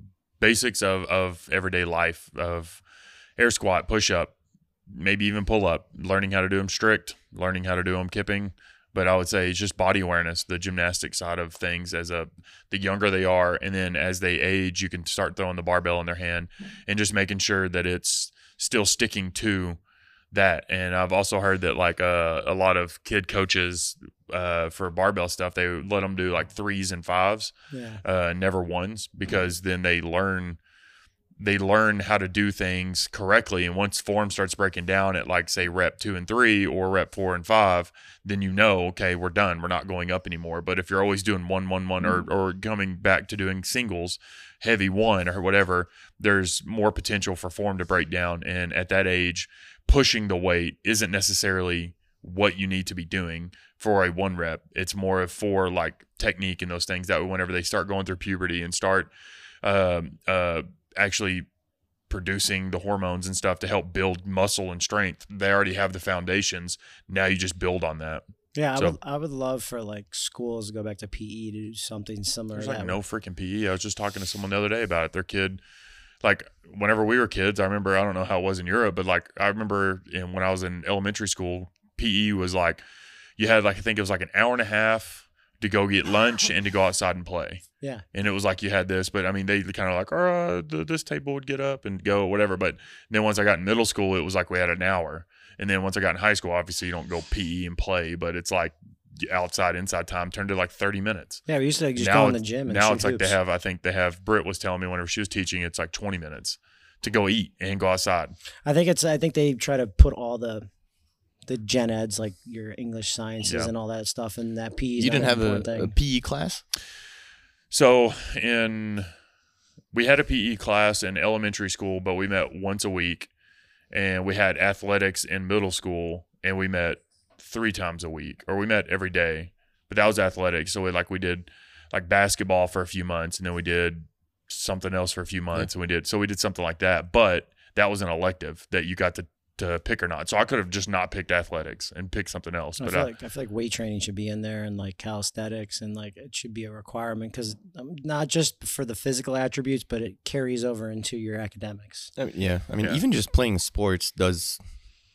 basics of of everyday life of air squat, push up, maybe even pull up, learning how to do them strict, learning how to do them kipping. But I would say it's just body awareness, the gymnastic side of things. As a the younger they are, and then as they age, you can start throwing the barbell in their hand and just making sure that it's still sticking to that. And I've also heard that like uh, a lot of kid coaches uh, for barbell stuff, they let them do like threes and fives, Yeah. uh, never ones, because then they learn they learn how to do things correctly. And once form starts breaking down at like say rep two and three or rep four and five, then you know, okay, we're done. We're not going up anymore. But if you're always doing one, one, one, or or coming back to doing singles, heavy one or whatever, there's more potential for form to break down. And at that age, pushing the weight isn't necessarily what you need to be doing for a one rep. It's more of for like technique and those things that whenever they start going through puberty and start um, uh, actually producing the hormones and stuff to help build muscle and strength, they already have the foundations. Now you just build on that. Yeah, I So- would I would love for like schools to go back to PE to do something similar. There's like no freaking PE. I was just talking to someone the other day about it. Their kid, like whenever we were kids, I remember I don't know how it was in Europe, but like I remember in, when I was in elementary school, PE was like you had like I think it was like an hour and a half to go get lunch and to go outside and play. Yeah. And it was like you had this, but I mean they kind of like, oh, th- this table would get up and go whatever. But then once I got in middle school, it was like we had an hour. And then once I got in high school, obviously you don't go PE and play, but it's like outside inside time turned to like 30 minutes Yeah, we used to like, just now go in the gym and now it's like they have i think they have britt was telling me whenever she was teaching it's like 20 minutes to go eat and go outside I think it's. I think they try to put all the the gen eds like your English sciences Yeah. and all that stuff and that PE. You didn't have a, important a. PE class? so in we had a pe class in elementary school but we met once a week and we had athletics in middle school and we met three times a week or we met every day but that was athletics so we like we did like basketball for a few months and then we did something else for a few months and we did so we did something like that but that was an elective that you got to to pick or not so i could have just not picked athletics and picked something else I but feel I, like I feel like weight training should be in there and like calisthenics and like it should be a requirement because um, not just for the physical attributes, but it carries over into your academics. I mean, yeah. I mean, Yeah. even just playing sports does